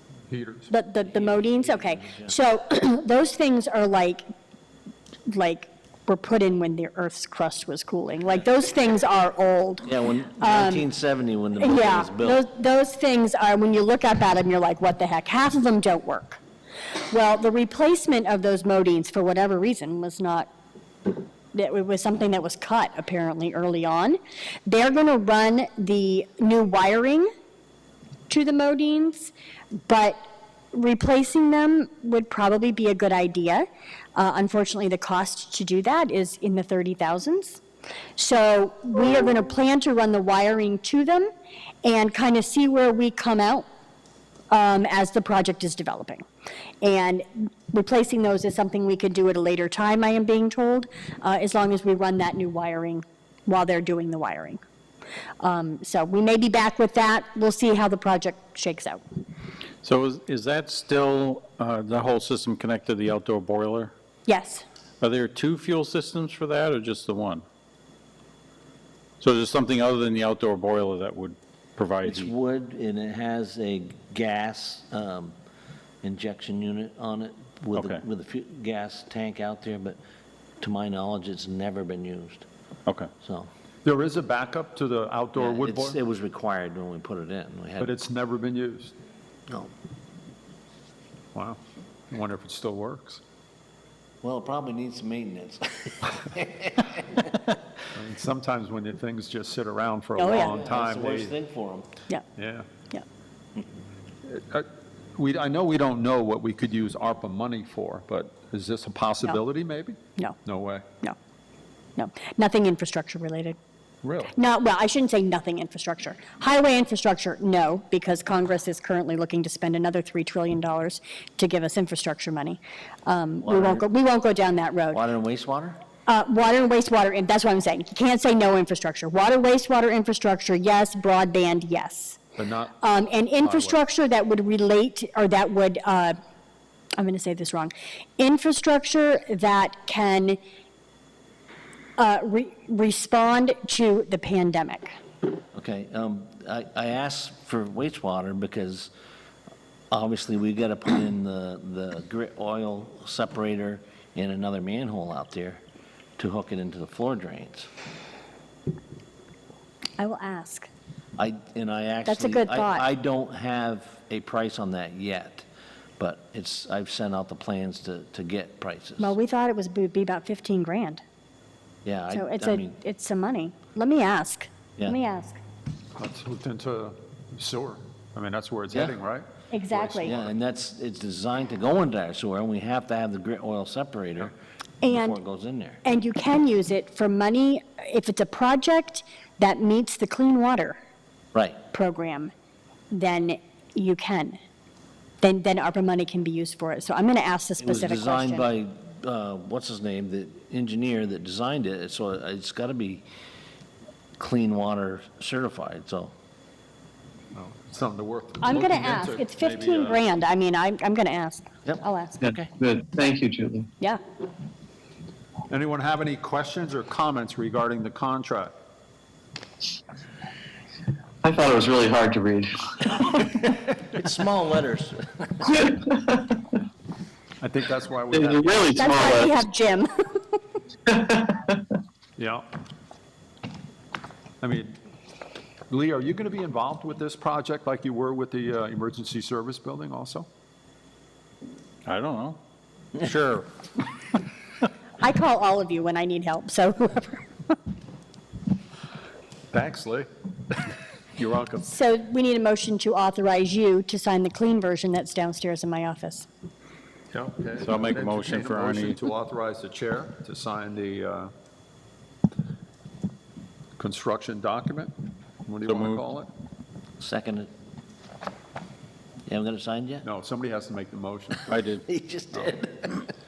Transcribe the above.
heaters. the, the the modines, okay. So those things are like, like, were put in when the Earth's crust was cooling. Like, those things are old. Yeah, when, 1970, when the building Um, Yeah, was those, built. those things are, when you look up at them, you're like, what the heck? Half of them don't work. Well, the replacement of those modines, for whatever reason, was not, that it was something that was cut apparently early on. They're going to run the new wiring to the modines, but replacing them would probably be a good idea. Uh, Unfortunately, the cost to do that is in the 30,000s. So we are going to plan to run the wiring to them and kind of see where we come out um, as the project is developing. And replacing those is something we could do at a later time, I am being told, uh, as long as we run that new wiring while they're doing the wiring. Um, So we may be back with that. We'll see how the project shakes out. So is, is that still, uh, the whole system connected to the outdoor boiler? Yes, Are there two fuel systems for that or just the one? So there's something other than the outdoor boiler that would provide It's heat? wood and it has a gas um, injection unit on it with, a- Okay. with a fu- gas tank out there, but to my knowledge, it's never been used, Okay. so. There is a backup to the outdoor Yeah, wood it's- boiler, It was required when we put it in. We but had, it's never been used. no. Wow. I wonder if it still works. Well, it probably needs some maintenance. I mean, Sometimes when the things just sit around for a Oh, yeah. long That's the time, worst they, thing for them. yeah, yeah. yeah. Uh, We, I know we don't know what we could use ARPA money for, but is this a possibility, maybe? No, No way. no, no. Nothing infrastructure related. Really? No, well, I shouldn't say nothing infrastructure. Highway infrastructure, no, because Congress is currently looking to spend another $3 trillion to give us infrastructure money. Um, We won't go, we won't go down that road. Water and wastewater? Uh, Water and wastewater, and that's what I'm saying. You can't say no infrastructure. Water, wastewater infrastructure, yes. Broadband, yes. But not, Um, And infrastructure that would relate, or that would, uh, I'm going to say this wrong, infrastructure that can uh, re- respond to the pandemic. Okay, um, I, I asked for wastewater because obviously we gotta put in the, the grit oil separator and another manhole out there to hook it into the floor drains. I will ask. I, and I actually. a good I- thought. I don't have a price on that yet, but it's, I've sent out the plans to, to get prices. Well, we thought it was, would be about 15 grand. Yeah, So I, it's I a, mean, it's some money. Let me ask. Yeah. Let me ask. it's hooked into sewer. I mean, that's where it's Yeah. heading, right? Exactly. yeah, and that's, it's designed to go into our sewer and we have to have the grit oil separator And- before it goes in there. And you can use it for money if it's a project that meets the Clean Water Right. Program, then you can. Then, then ARPA money can be used for it. So I'm going to ask the It was specific designed question. by, uh, what's his name, the engineer that designed it, so it's got to be clean water certified, so. No, it's Something to worth. I'm going to looking into, ask. It's maybe, 15 uh, grand. I mean, I'm, I'm going to ask. Yep. I'll ask. Okay. Good, good. Thank you, Julie. Yeah. Anyone have any questions or comments regarding the contract? I thought it was really hard to read. It's small letters. I think that's why we It was have, really small. That's why we letters. have Jim. yeah. I mean, Lee, are you going to be involved with this project like you were with the uh, emergency service building also? I don't know. Sure. I call all of you when I need help, so whoever. Thanks, Lee. You're welcome. So we need a motion to authorize you to sign the clean version that's downstairs in my office. So So I'll make a motion for Ernie. To authorize the chair to sign the uh, construction document? What do you So want to moved. call it? Seconded. You haven't got it signed yet? No, somebody has to make the motion. I did. He just did.